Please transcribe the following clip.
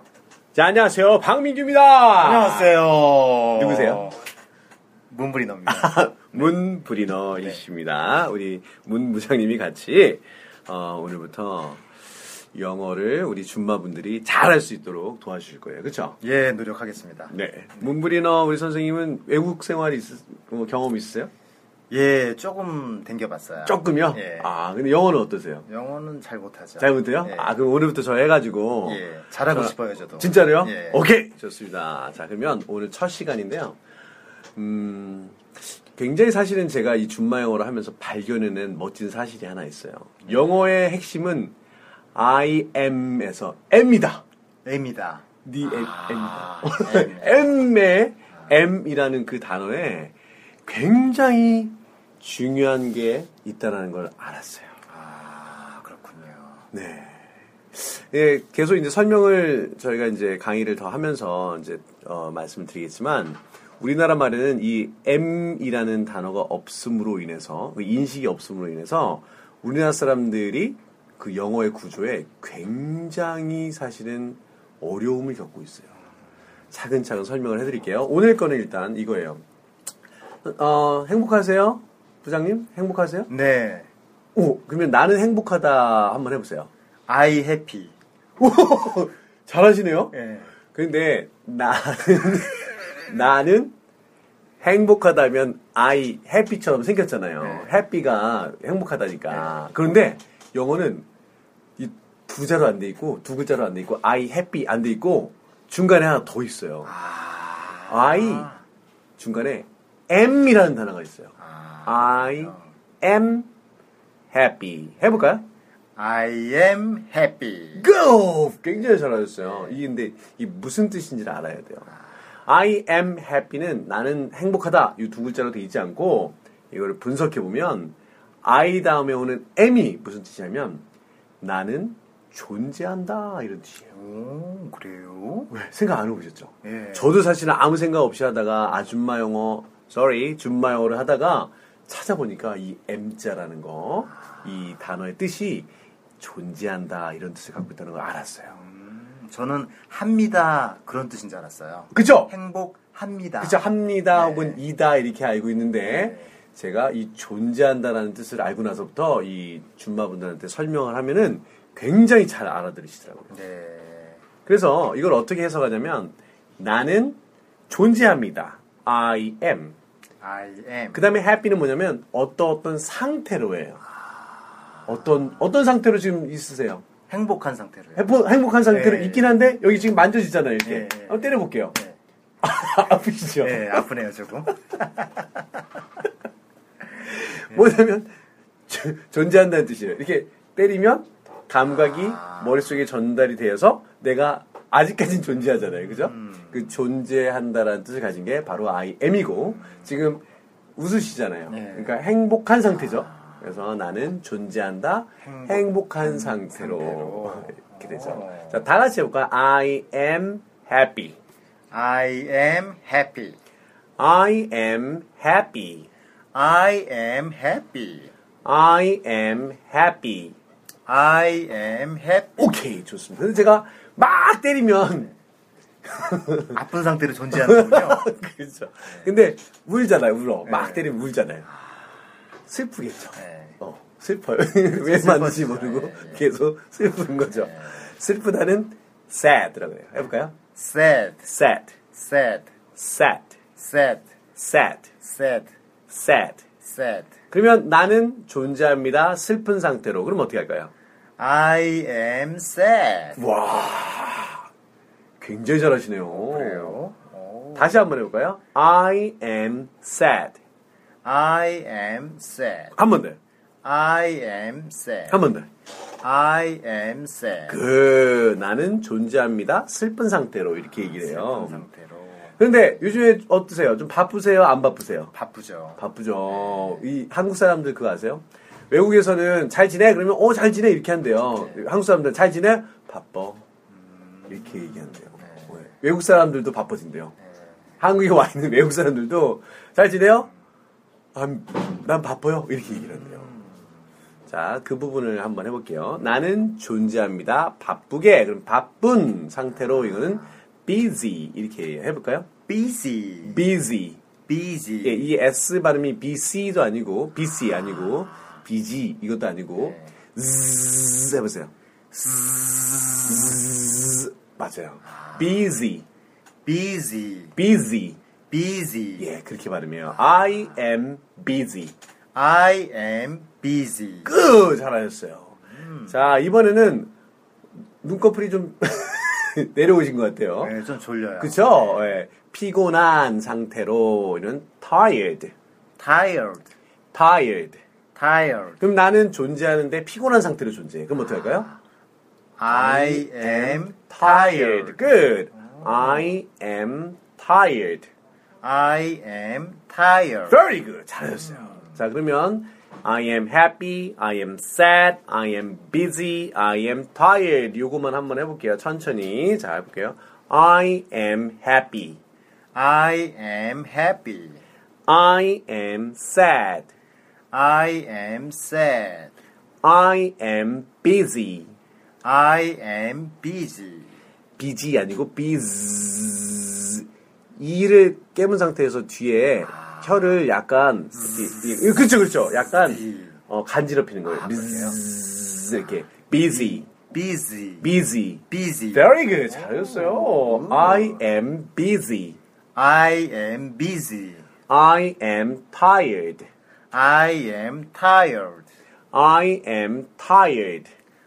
자, 안녕하세요. 박민규입니다. 안녕하세요. 누구세요? 문불이 납니다. 문 브리너이십니다. 네. 우리 문 부장님이 같이, 어, 오늘부터 영어를 우리 준마분들이 잘 할 수 있도록 도와주실 거예요. 그쵸? 예, 노력하겠습니다. 네. 문 브리너 우리 선생님은 외국 생활이 있, 어, 경험 있으세요? 예, 조금 댕겨봤어요. 조금요? 예. 아, 근데 영어는 어떠세요? 영어는 잘 못하죠. 잘 못해요? 예. 아, 그럼 오늘부터 저 해가지고. 예, 잘하고 저- 싶어요, 저도. 진짜로요? 예. 오케이! 좋습니다. 자, 그러면 오늘 첫 시간인데요. 음, 굉장히 사실은 제가 이 준마영어를 하면서 발견해낸 멋진 사실이 하나 있어요. 네. 영어의 핵심은 I am에서 M이다. M이다. 네 M, 아, M이다. M의 M이라는 그 단어에 굉장히 중요한 게 있다는 걸 알았어요. 아, 그렇군요. 네. 예, 계속 이제 설명을 저희가 이제 강의를 더 하면서 이제 어, 말씀을 드리겠지만 우리나라 말에는 이 M이라는 단어가 없음으로 인해서 그 인식이 없음으로 인해서 우리나라 사람들이 그 영어의 구조에 굉장히 사실은 어려움을 겪고 있어요. 차근차근 설명을 해드릴게요. 오늘 거는 일단 이거예요. 어, 행복하세요? 부장님? 행복하세요? 네. 오, 그러면 나는 행복하다 한번 해보세요. I happy. 잘하시네요. 예. 근데 나는 나는 행복하다면 I happy처럼 생겼잖아요. 네. happy가 행복하다니까. 그런데 영어는 이 부자로 안 돼 있고 두 글자로 안 돼 있고 I happy 안 돼 있고 중간에 하나 더 있어요. I 중간에 M이라는 단어가 있어요. I am happy. 해볼까요? I am happy. go! 굉장히 잘하셨어요. 이게 근데 이 무슨 뜻인지를 알아야 돼요. I am happy는 나는 행복하다 이 두 글자로 돼 있지 않고 이거를 분석해 보면 I 다음에 오는 M이 무슨 뜻이냐면 나는 존재한다 이런 뜻이에요. 오, 그래요? 왜? 생각 안 해보셨죠? 예. 저도 사실은 아무 생각 없이 하다가 아줌마 영어, sorry, 줌마 영어를 하다가 찾아보니까 이 M자라는 거, 이 단어의 뜻이 존재한다 이런 뜻을 갖고 있다는 걸 알았어요. 저는 합니다. 그런 뜻인 줄 알았어요. 그죠? 행복합니다. 그죠? 합니다 네. 혹은 이다 이렇게 알고 있는데 네. 제가 이 존재한다라는 뜻을 알고 나서부터 이 줌마분들한테 설명을 하면은 굉장히 잘 알아들으시더라고요. 네. 그래서 이걸 어떻게 해석하냐면 나는 존재합니다. I am. I am. 그 다음에 happy는 뭐냐면 어떤 어떤 상태로예요. 아. 어떤 어떤 상태로 지금 있으세요? 행복한 상태로요. 행복- 행복한 상태로 네. 있긴 한데 여기 지금 만져지잖아요. 이렇게 네, 네. 한번 때려볼게요. 네. 아프시죠? 네, 아프네요, 조금. 예. 뭐냐면 조- 존재한다는 뜻이에요. 이렇게 때리면 감각이 머릿속에 전달이 되어서 내가 아직까진 존재하잖아요. 그죠? 그 존재한다라는 뜻을 가진 게 바로 I am이고 지금 웃으시잖아요. 네. 그러니까 행복한 상태죠. 그래서 나는 존재한다. 아. 행복한 음, 상태로, 어. 상태로. 이렇게 되죠. 오. 자, 다 같이 해볼까요? I am happy. I am happy. I am happy. I am happy. I am happy. I am happy. 오케이 좋습니다. 근데 제가 막 때리면 아픈 상태로 존재하는군요. 그렇죠. 근데 울잖아요. 울어. 막 때리면 울잖아요. 슬프겠죠. 네. 어 슬퍼요. 왜 맞는지 슬퍼지죠. 네. 모르고 예, 예. 계속 슬픈 거죠. 슬프다는 sad라고 해요. 해볼까요? sad, sad, sad, sad, sad, sad, sad, sad. sad. 그러면 나는 존재합니다. 슬픈 상태로. 그럼 어떻게 할까요? I am sad. 굉장히 잘하시네요. 그래요? 다시 한번 해볼까요? I am sad. I am sad. 한 번 더. I am sad. 한 번 더. I am sad. 그 나는 존재합니다. 슬픈 상태로 이렇게 얘기를 해요. 상태로 그런데 요즘에 어떠세요? 좀 바쁘세요? 안 바쁘세요? 바쁘죠. 바쁘죠. 이 한국 사람들 그거 아세요? 외국에서는 잘 지내? 그러면 어 잘 지내 이렇게 한대요. 한국 사람들은 잘 지내? 바빠. 이렇게 얘기한대요. 네. 외국 사람들도 바빠진대요. 한국에 와 있는 외국 사람들도 잘 지내요? 아, 난 바빠요. 이렇게 얘기를 한대요. 자, 그 부분을 한번 해볼게요. 나는 존재합니다. 바쁘게. 그럼 바쁜 상태로 이거는 busy 이렇게 해볼까요? busy, busy. busy. 예, 이 S 발음이 BC도 아니고 네. BC 아니고 BG 이것도 아니고 zzz 해보세요. zzz 맞아요. busy, busy, busy. busy. 예, 그렇게 발음해요. I am busy. I am busy. 끝! 그 잘하셨어요. 자, 이번에는 눈꺼풀이 좀 내려오신 것 같아요. 네, 좀 졸려요. 그쵸? 예, 피곤한 상태로 이런 tired, tired, tired. tired. 그럼 나는 존재하는데 피곤한 상태로 존재해. 그럼 어떻게 할까요? I am tired. Good. I am tired. I am tired. Very good. 잘하셨어요. 자, 그러면 I am happy, I am sad, I am busy, I am tired. 요거만 한번 해볼게요. 천천히. 자, 해볼게요. I am happy. I am happy. I am sad. I am sad. I am busy. I am busy. busy 아니고 biz. 이를 깨문 상태에서 뒤에 혀를 약간 이렇게- 이- 그렇죠 그렇죠 약간 어, 간지럽히는 거예요. biz 이렇게 busy, Busy. busy. Busy. Very good 잘했어요. 음. I am busy. I am busy. I am tired. I am tired. I am tired.